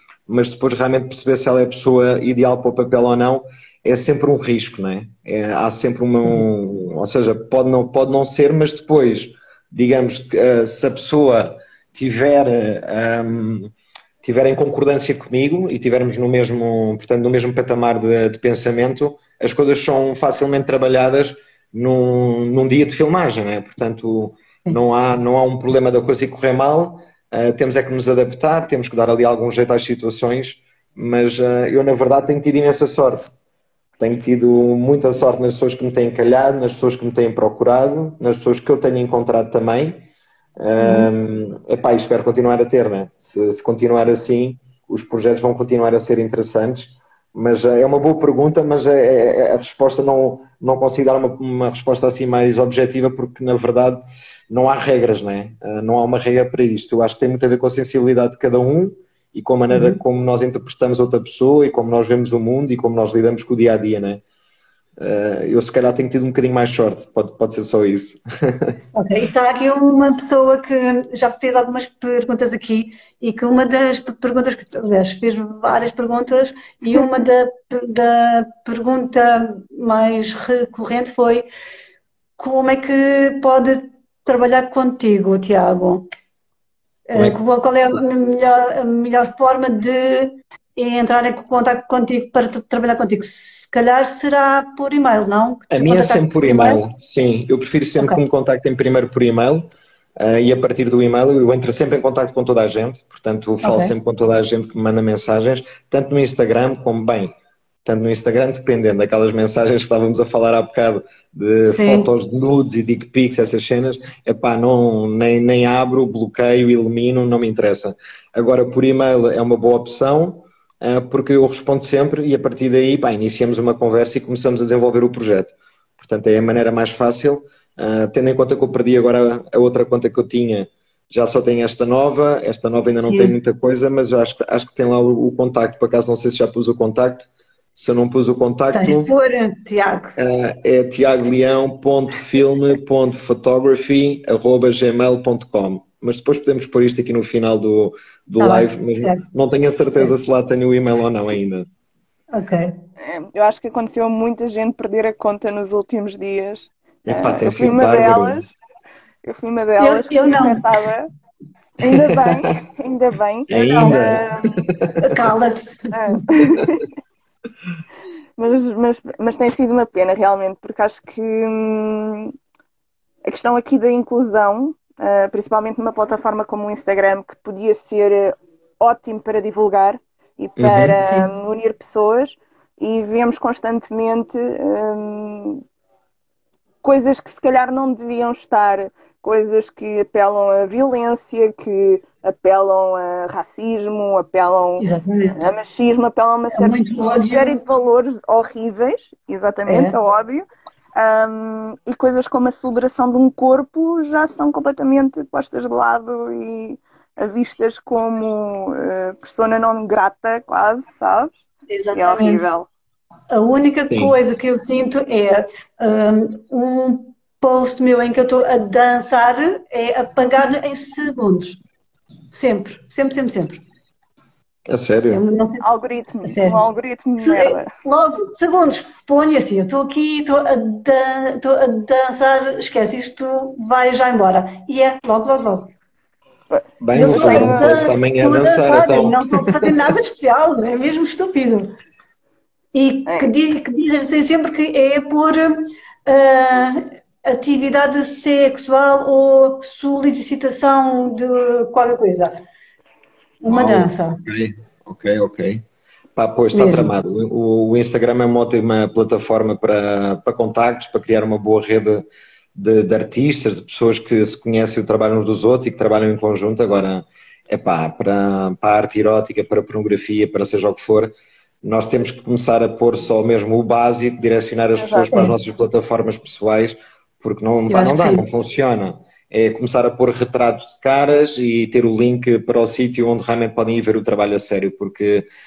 mas depois realmente perceber se ela é a pessoa ideal para o papel ou não, é sempre um risco, não é? é há sempre uma, um, ou seja, pode não, pode não ser, mas depois, digamos, eh, se a pessoa tiver um, tiverem em concordância comigo e tivermos no mesmo, portanto, no mesmo patamar de, de pensamento, as coisas são facilmente trabalhadas num, num dia de filmagem, né? portanto não há, não há um problema da coisa correr mal, uh, temos é que nos adaptar, temos que dar ali algum jeito às situações, mas uh, eu na verdade tenho tido imensa sorte. Tenho tido muita sorte nas pessoas que me têm calhado, nas pessoas que me têm procurado, nas pessoas que eu tenho encontrado também um, epá, espero continuar a ter, né? Se, se, continuar assim, os projetos vão continuar a ser interessantes. Mas é uma boa pergunta, mas é, é, é, a resposta não, não consigo dar uma, uma, resposta assim mais objetiva, porque na verdade não há regras, né? não há uma regra para isto. Eu acho que tem muito a ver com a sensibilidade de cada um e com a maneira uhum. como nós interpretamos outra pessoa e como nós vemos o mundo e como nós lidamos com o dia a dia, né? Uh, eu se calhar tenho tido um bocadinho mais sorte, pode, pode ser só isso. Ok, e está aqui uma pessoa que já fez algumas perguntas aqui e que uma das perguntas que, aliás, fez várias perguntas e uma da, da pergunta mais recorrente foi como é que pode trabalhar contigo, Tiago? É? Uh, qual é a melhor, a melhor forma de entrar em contato contigo para trabalhar contigo. Se calhar será por e-mail, não? A minha é sempre por e-mail, e-mail, sim. Eu prefiro sempre okay. que me contactem primeiro por e-mail uh, e a partir do e-mail eu entro sempre em contato com toda a gente, portanto falo okay. sempre com toda a gente que me manda mensagens, tanto no Instagram como bem. Portanto, no Instagram, dependendo daquelas mensagens que estávamos a falar há bocado de Sim. fotos de nudes e dick pics, essas cenas, é pá, não, nem, nem abro, bloqueio, elimino, não me interessa. Agora, por e-mail é uma boa opção, porque eu respondo sempre e a partir daí, pá, iniciamos uma conversa e começamos a desenvolver o projeto. Portanto, é a maneira mais fácil, ah, tendo em conta que eu perdi agora a outra conta que eu tinha, já só tenho esta nova, esta nova ainda não Sim. tem muita coisa, mas acho, acho que tem lá o, o contacto, por acaso não sei se já pus o contacto, se eu não pus o contacto. Tens pôr, Tiago. Uh, é tiagoleão.filme.photography.gmail.com Mas depois podemos pôr isto aqui no final do, do tá live, bem, mas certo. não tenho a certeza certo. se lá tenho o e-mail ou não ainda. Ok. É, eu acho que aconteceu a muita gente perder a conta nos últimos dias. Epá, uh, eu fui uma delas. Eu fui uma delas. Eu, eu não. Ainda bem, ainda bem. Ainda. Uh, Cala-te. Uh, mas, mas, mas tem sido uma pena realmente, porque acho que hum, a questão aqui da inclusão, uh, principalmente numa plataforma como o Instagram, que podia ser ótimo para divulgar e para uhum, unir pessoas, e vemos constantemente hum, coisas que se calhar não deviam estar, coisas que apelam à violência, que apelam a racismo, apelam exatamente. a machismo, apelam a uma, certa, é uma série de valores horríveis, exatamente, é, é óbvio. Um, e coisas como a celebração de um corpo já são completamente postas de lado e vistas como uh, persona não grata, quase, sabes? Exatamente. é horrível. A única Sim. coisa que eu sinto é um post meu em que eu estou a dançar é apagado em segundos. Sempre, sempre, sempre, sempre. É sério? Algoritmo, sério. um algoritmo Se, merda. Logo, segundos, ponho assim, eu estou aqui, estou a, dan a dançar, esquece, isto vai já embora. E é logo, logo, logo. Bem, eu estou a, dançar, a dançar, então. não estou a fazer nada especial, é mesmo estúpido. E é. que, diz, que dizem sempre que é por uh, atividade sexual ou solicitação de qualquer coisa. Uma oh, dança. Ok, ok, ok. Pá, pois está Mesmo. tramado. O, o, Instagram é uma ótima plataforma para, para contactos, para criar uma boa rede de, de, artistas, de pessoas que se conhecem o trabalho uns dos outros e que trabalham em conjunto. Agora, é pá, para, para a arte erótica, para a pornografia, para seja o que for, nós temos que começar a pôr só mesmo o básico, direcionar as pessoas para as nossas plataformas pessoais porque não, pá, não dá, não funciona. É começar a pôr retratos de caras e ter o link para o sítio onde realmente podem ir ver o trabalho a sério, porque